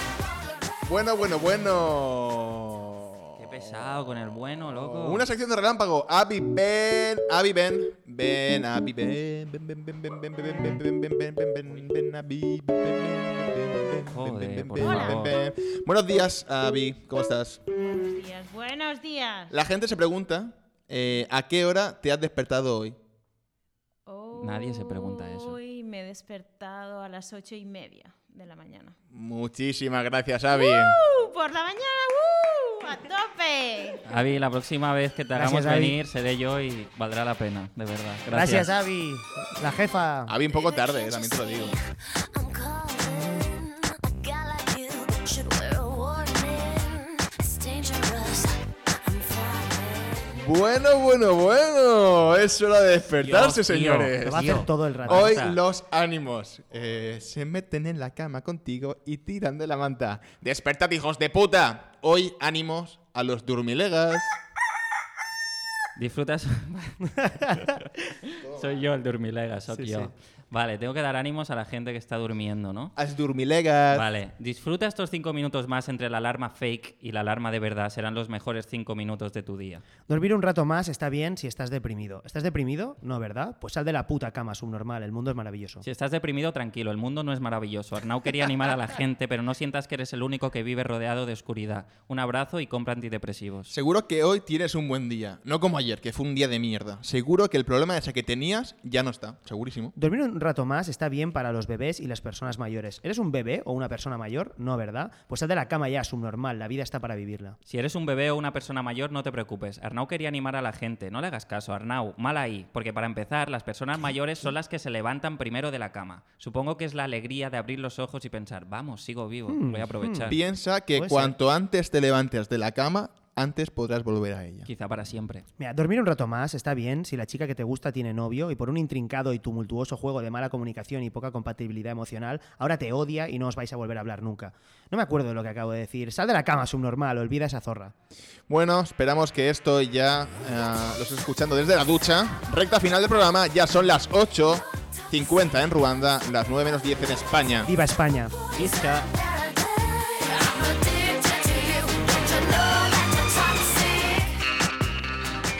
Bueno, bueno, bueno. Qué pesado con el bueno, loco. Oh. Una sección de relámpago. Abby, ven. Abby, ven. Ven, Abby, ven. Ven, ven, ven, ven, ven, ven, ven, ven, ven, ven, ven, ven, ven, Abby. Ven, ven, ven, ven, ven, ven, Joder, ven, ven, por ven, ven, favor. ven. Buenos días, Abby. ¿Cómo estás? Buenos días, buenos días. La gente se pregunta eh, a qué hora te has despertado hoy. Nadie se pregunta eso. Hoy me he despertado a las ocho y media de la mañana. Muchísimas gracias, Abby. ¡Uh! ¡Por la mañana! ¡Uh! ¡A tope! Avi, la próxima vez que te Gracias, hagamos Avi. venir seré yo y valdrá la pena, de verdad. Gracias, Gracias. Avi, la jefa. Abby, un poco tarde, eh, también te lo digo. I'm calling a guy like you should wear a warning. It's dangerous. I'm falling. Bueno, bueno, bueno. Es hora de despertarse, Dios, tío. señores. Lo va a hacer todo el rato. Hoy Basta. los ánimos eh, se meten en la cama contigo y tiran de la manta. Despertad, hijos de puta. Hoy ánimos a los durmilegas. Disfrutas. Soy yo el durmilega, soy Sí, yo. sí. Vale, tengo que dar ánimos a la gente que está durmiendo, ¿no? A los durmilegas. Vale, disfruta estos cinco minutos más entre la alarma fake y la alarma de verdad. Serán los mejores cinco minutos de tu día. Dormir un rato más está bien si estás deprimido. ¿Estás deprimido? No, ¿verdad? Pues sal de la puta cama subnormal, el mundo es maravilloso. Si estás deprimido, tranquilo, el mundo no es maravilloso. Arnau quería animar a la gente, pero no sientas que eres el único que vive rodeado de oscuridad. Un abrazo y compra antidepresivos. Seguro que hoy tienes un buen día. No como ayer, que fue un día de mierda, seguro que el problema ese que tenías ya no está, segurísimo. Dormir un rato más está bien para los bebés y las personas mayores. ¿Eres un bebé o una persona mayor? No, ¿verdad? Pues sal de la cama ya, subnormal. La vida está para vivirla. Si eres un bebé o una persona mayor, no te preocupes. Arnau quería animar a la gente. No le hagas caso, Arnau. Mal ahí. Porque para empezar, las personas mayores son las que se levantan primero de la cama. Supongo que es la alegría de abrir los ojos y pensar, vamos, sigo vivo, voy a aprovechar. Piensa que Puede ser. cuanto antes te levantes de la cama, antes podrás volver a ella. Quizá para siempre. Mira, dormir un rato más está bien si la chica que te gusta tiene novio y por un intrincado y tumultuoso juego de mala comunicación y poca compatibilidad emocional, ahora te odia y no os vais a volver a hablar nunca. No me acuerdo de lo que acabo de decir. Sal de la cama, subnormal, olvida esa zorra. Bueno, esperamos que esto ya eh, lo estés escuchando desde la ducha. Recta final del programa, ya son las 8.50 en Ruanda, las 9 menos 10 en España. Viva España. Isca. I'm addicted to you. Don't you know that you're toxic?